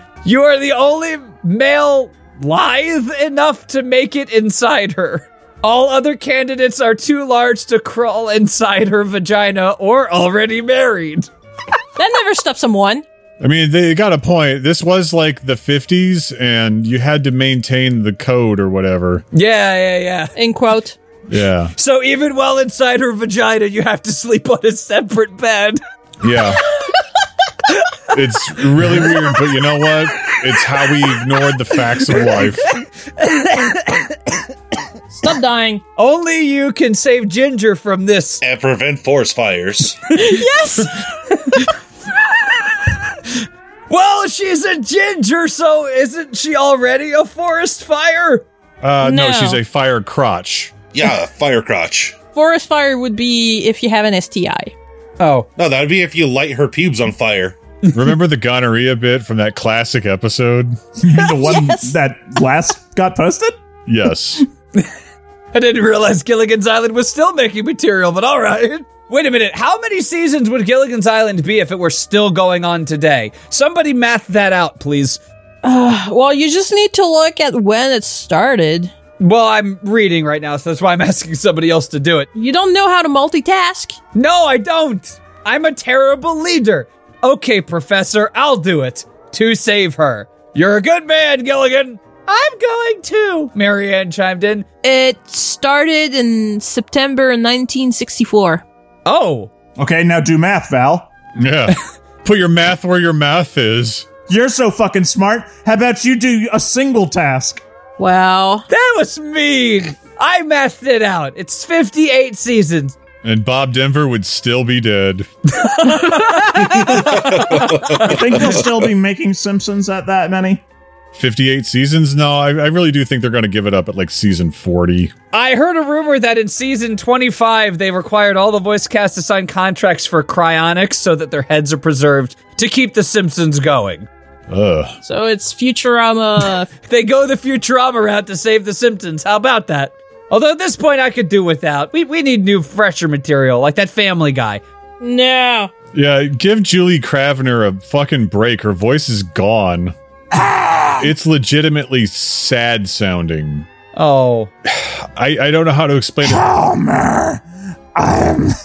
You are the only male lithe enough to make it inside her. All other candidates are too large to crawl inside her vagina or already married. That never stops someone. I mean, they got a point. This was like the 50s, and you had to maintain the code or whatever. Yeah, yeah, yeah. End quote. Yeah. So even while inside her vagina, you have to sleep on a separate bed. Yeah. it's really weird, but you know what? It's how we ignored the facts of life. Stop dying. Only you can save Ginger from this. And prevent forest fires. Yes! Well, she's a ginger, so isn't she already a forest fire? Uh, no. No. she's a fire crotch. yeah, fire crotch. Forest fire would be if you have an STI. Oh, No, that'd be if you light her pubes on fire. Remember the gonorrhea bit from that classic episode? the one that last got posted? Yes. I didn't realize Gilligan's Island was still making material, but all right. Wait a minute. How many seasons would Gilligan's Island be if it were still going on today? Somebody math that out, please. Well, you just need to look at when it started. Well, I'm reading right now, so that's why I'm asking somebody else to do it. You don't know how to multitask. No, I don't. I'm a terrible leader. Okay, Professor, I'll do it to save her. You're a good man, Gilligan. I'm going to. Marianne chimed in. It started in September 1964. Oh, Okay, now do math, Val. Yeah. Put your math where your mouth is. You're so fucking smart. How about you do a single task? Wow. that was mean. I mathed it out. It's 58 seasons. And Bob Denver would still be dead. I think they'll still be making Simpsons at that many. 58 seasons? No, I, I really do think they're going to give it up at like season 40. I heard a rumor that in season 25, they required all the voice cast to sign contracts for cryonics so that their heads are preserved to keep The Simpsons going. Ugh. So it's Futurama. They go the Futurama route to save The Simpsons. How about that? Although at this point, I could do without. We, we need new, fresher material, like that Family Guy. no. Yeah, give Julie Kravner a fucking break. Her voice is gone. It's legitimately sad sounding. Oh, I, I don't know how to explain it. Homer, I'm.